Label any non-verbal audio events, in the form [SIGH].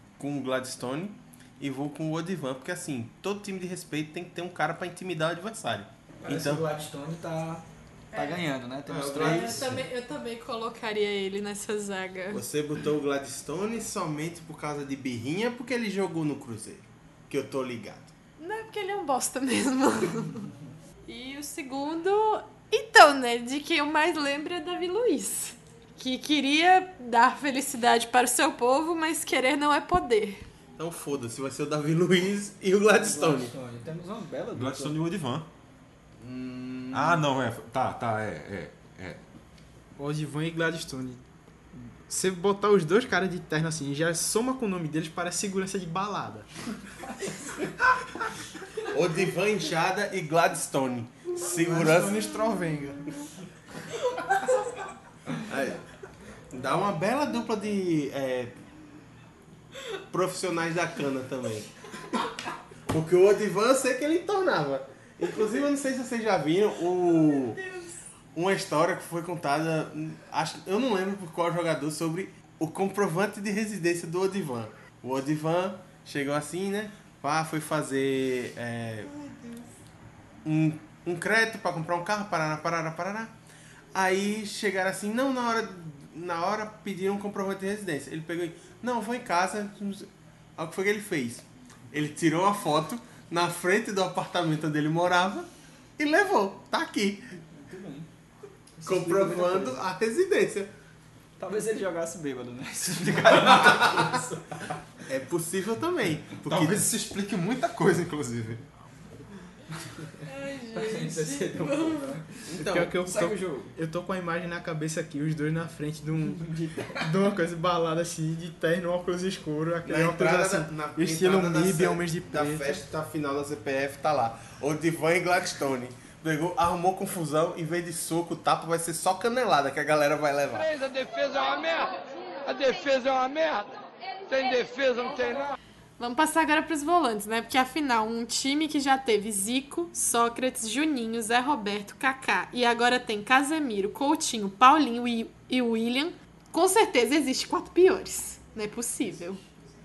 com o Gladstone e vou com o Odivan, porque assim, todo time de respeito tem que ter um cara pra intimidar o adversário. Então, Parece que o Gladstone tá, Então, tá É. ganhando, né? Temos É, o Eu três. também, eu também colocaria ele nessa zaga. Você botou o Gladstone somente por causa de birrinha, porque ele jogou no Cruzeiro. Que eu tô ligado. Não é porque ele é um bosta [LAUGHS] mesmo. e o segundo. Então, né? De quem eu mais lembro é Davi Luiz. Que queria dar felicidade para o seu povo, mas querer não é poder. Então foda-se, vai ser o Davi Luiz e o Gladstone. Temos uma bela dupla. Gladstone e Odivan. Ah, não, é. Tá, tá, é, é, é. Odivan e Gladstone. Você botar os dois caras de terno assim, já soma com o nome deles, parece segurança de balada. Odivan Inchada e Gladstone. Segurança. Estrovenga. Aí. Dá uma bela dupla de é, profissionais da cana também. Porque o Odivan eu sei que ele entornava. Inclusive, eu não sei se vocês já viram o, uma história que foi contada, hum, acho, eu não lembro por qual jogador, sobre o comprovante de residência do Odivan. O Odivan chegou assim, né? Pá, foi fazer é, um, um crédito para comprar um carro, parará, parará, parará. Aí chegaram assim, não, na hora, na hora pediram um comprovante de residência. Ele pegou e, não, vou em casa. Aí o que foi que ele fez? Ele tirou uma foto na frente do apartamento onde ele morava e levou. Tá aqui. Comprovando a residência. Talvez ele jogasse bêbado, né? É possível também. Porque Talvez isso explique muita coisa, inclusive. Então, Pior que eu segue tô, o jogo. Eu tô com a imagem na cabeça aqui, os dois na frente de, um, de uma coisa balada assim, de terno, óculos escuro, aquele na óculos entrada, assim, da- na estilo entrada da MIB, ce- homens de da preto. festa final da CPF tá lá. Odivan e Gladstone. Pegou, arrumou confusão, em vez de soco, tapa, vai ser só canelada que a galera vai levar. A defesa é uma merda. A defesa é uma merda. Sem defesa não tem nada. Vamos passar agora para os volantes, né? Porque afinal, um time que já teve Zico, Sócrates, Juninho, Zé Roberto, Kaká e agora tem Casemiro, Coutinho, Paulinho e, e William, com certeza existe quatro piores. Não é possível.